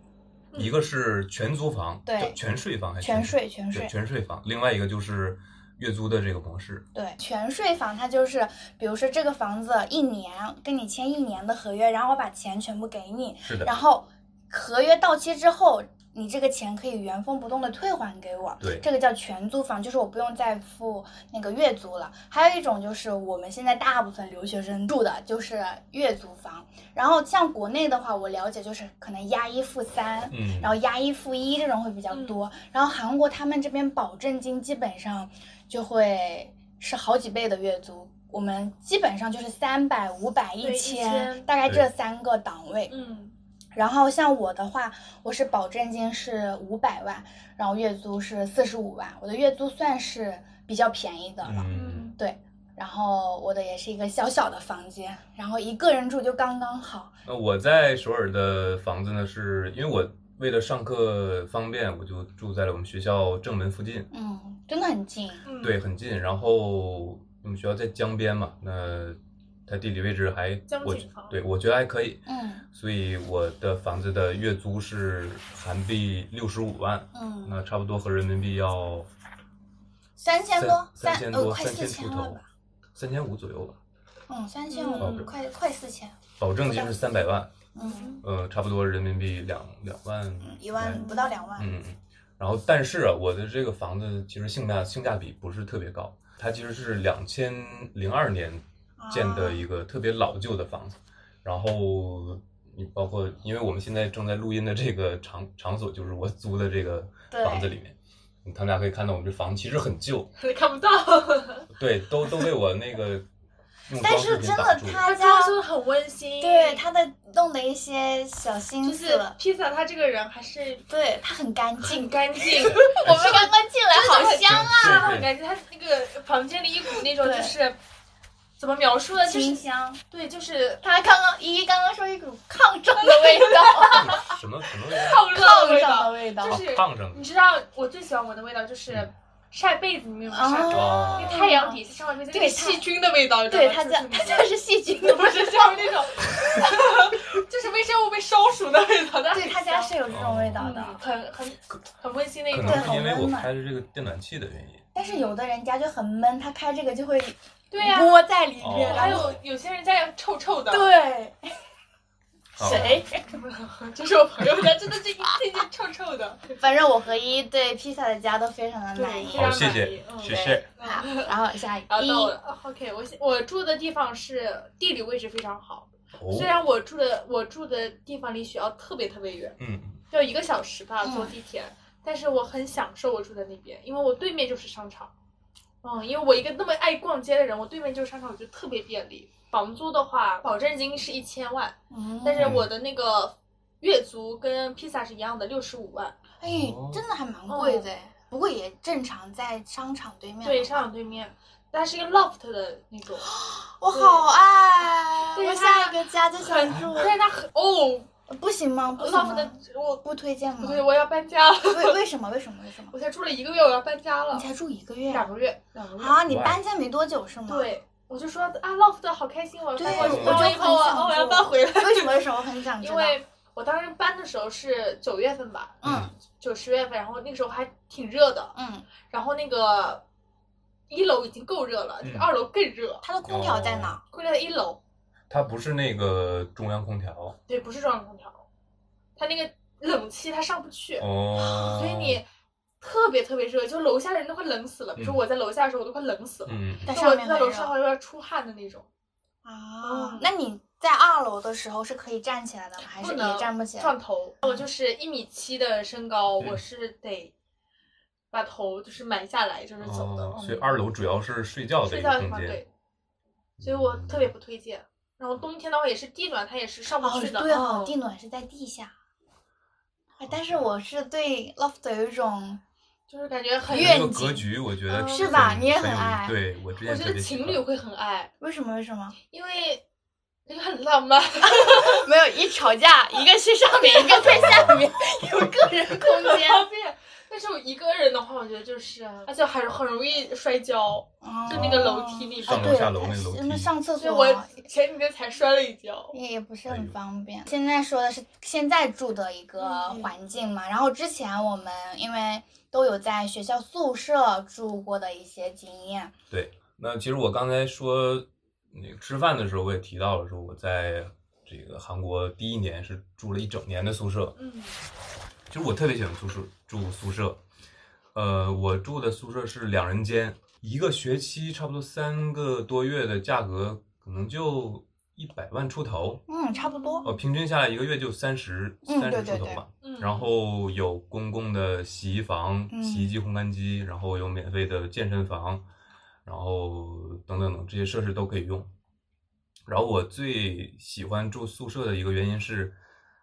嗯一个是全租房，对叫全税房还是全税全对税全税房，另外一个就是月租的这个模式。对全税房，它就是比如说这个房子一年跟你签一年的合约，然后我把钱全部给你，是的，然后合约到期之后，你这个钱可以原封不动的退还给我。对这个叫全租房，就是我不用再付那个月租了。还有一种就是我们现在大部分留学生住的就是月租房。然后像国内的话，我了解就是可能押一付三。嗯然，后押一付一这种会比较多，然后韩国他们这边保证金基本上就会是好几倍的月租，我们基本上就是三百、五百、一对千， 1000大概这对三个档位。嗯，然后像我的话，我是保证金是五百万，然后月租是四十五万，我的月租算是比较便宜的了。嗯，嗯，对，然后我的也是一个小小的房间，然后一个人住就刚刚好。那我在首尔的房子呢，是因为我为了上课方便，我就住在了我们学校正门附近。嗯，真的很近。嗯对，，很近。然后我们学校在江边嘛，那它地理位置还江我景觉房对我觉得还可以，嗯所以我的房子的月租是韩币六十五万，嗯，那差不多合人民币要三千多，三千呃多，快三四千千出了头吧？，三千五左右吧。嗯，三千嗯五，快快四千。保证金是三百万，嗯，呃，差不多人民币两两万，一万不到两万。嗯，然后但是啊，我的这个房子其实性价性价比不是特别高，它其实是两千零二年建的一个特别老旧的房子，然后你包括因为我们现在正在录音的这个场场所就是我租的这个对房子里面，他们俩可以看到我们这房子其实很旧，看不到，对，都都被我那个用但装是饰真品的挡住了。他家他装修的很温馨。对他的弄的一些小心就思是，披萨，他这个人还是对他很干净很。干 净，我们刚刚进来，好香！啊他很干净。他那个房间里一股那种对就是怎么描述呢？就清是香。对，就是他刚刚依依刚刚说一股抗争的味道， 嗯什么什么啊泡热的抗味争的道。味道，就是烫上你知道我最喜欢闻的味道就是晒被子里面有晒被子，啊因为太阳底下晒完被子，哦对那个它细菌的味道，你 知道对吗他就家是他就是细 菌， 不是就是那种， 就是微生物被烧熟的味道。但对他家是有这种味道的嗯，。很很很温馨的一可种。能对是因为好我温暖开的这个电暖气的原因。但是有的人家就很闷，他开这个就会对呀、窝在里面，哦还然后有有些人家也臭臭的，对哦好谁？ 就是我朋友家真的是一进去臭臭 的。 反正我和依对披萨的家都非常的满对意非。常好，谢满谢意，嗯谢谢。好，然后 下一然后啊到我依，了，OK，我我住的地方是地理位置非常好，虽哦，然我住的我住的地方离学校特别特别远，嗯，要一个小时吧嗯坐地铁，但是我很享受我住在那边，因为我对面就是商场。嗯，因为我一个那么爱逛街的人，我对面就是商场，我觉得特别便利。房租的话，保证金是一千万，嗯但是我的那个月租跟披萨是一样的，六十五万。哎，真的还蛮贵的，不过也正常，在商场哦对面。哦对，商场对面，它是一个 loft 的那种，我好爱，对我它下一个家就想住，但是它很哦不行吗？不行，loft 的吗？我不推荐不吗？对，我要搬家了，为为什么？为什么？为什么？我才住了一个月，我要搬家你了，才住一个月两个月，两个月。啊？你搬家没多久是吗？，对，我就说啊，loft 好开心，我要对，搬我过去，就搬完以很后啊，想哦我要搬回来住。，为什么？为什么？我很想知因道。为我当时搬的时候是九月份吧，嗯九十月份，然后那个时候还挺热的，嗯，然后那个一楼已经够热了，这个嗯二楼更热，它的空调在哪？贵在一楼，它不是那个中央空调对，不是中央空调，它那个冷气它上不去，哦，啊所以你特别特别热，就楼下人都快冷死了。比如说嗯我在楼下的时候，我都快冷死了，嗯，在就我上面在很楼热上有点出汗的那种，啊。那你在二楼的时候是可以站起来的吗？还不是啊能也站不起来？撞头。我就是一米七的身高，嗯我是得把头就是埋下来，就是走的。哦，嗯所以二楼主要是睡觉的睡一觉个的地空方间嗯对，所以我特别不推荐。然后冬天的话也是地暖，它也是上不哦，去的。对哦嗯，地暖是在地下。哎，但是我是对 loft 有一种，就是感觉很越那个远景格局我觉得嗯是吧很你也很有爱对我之我前觉特得别喜情欢侣会很爱，为什么？为什么？因为因为很浪 漫。没有一吵架，一个去上面，一个在下面，有个人空间。方便。 但是我一个人的话，我觉得就是，而且还是很容易摔跤， 就那个楼梯里哦上边。楼对下楼那个楼那梯上厕所以所我前几天才摔了一跤。也也不是哎很呦方便。现在说的是现在住的一个嗯嗯环境嘛，然后之前我们因为都有在学校宿舍住过的一些经验，对，那其实我刚才说那个吃饭的时候，我也提到了，说我在这个韩国第一年是住了一整年的宿舍。嗯，其实我特别喜欢宿舍住宿舍，呃，我住的宿舍是两人间，一个学期差不多三个多月的价格，可能就一百万出头，嗯，差不多。呃，平均下来一个月就三十嗯三对十出对头对吧。嗯然后有公共的洗衣房、嗯洗衣机、烘干机，然后有免费的健身房，然后等等等这些设施都可以用。然后我最喜欢住宿舍的一个原因是，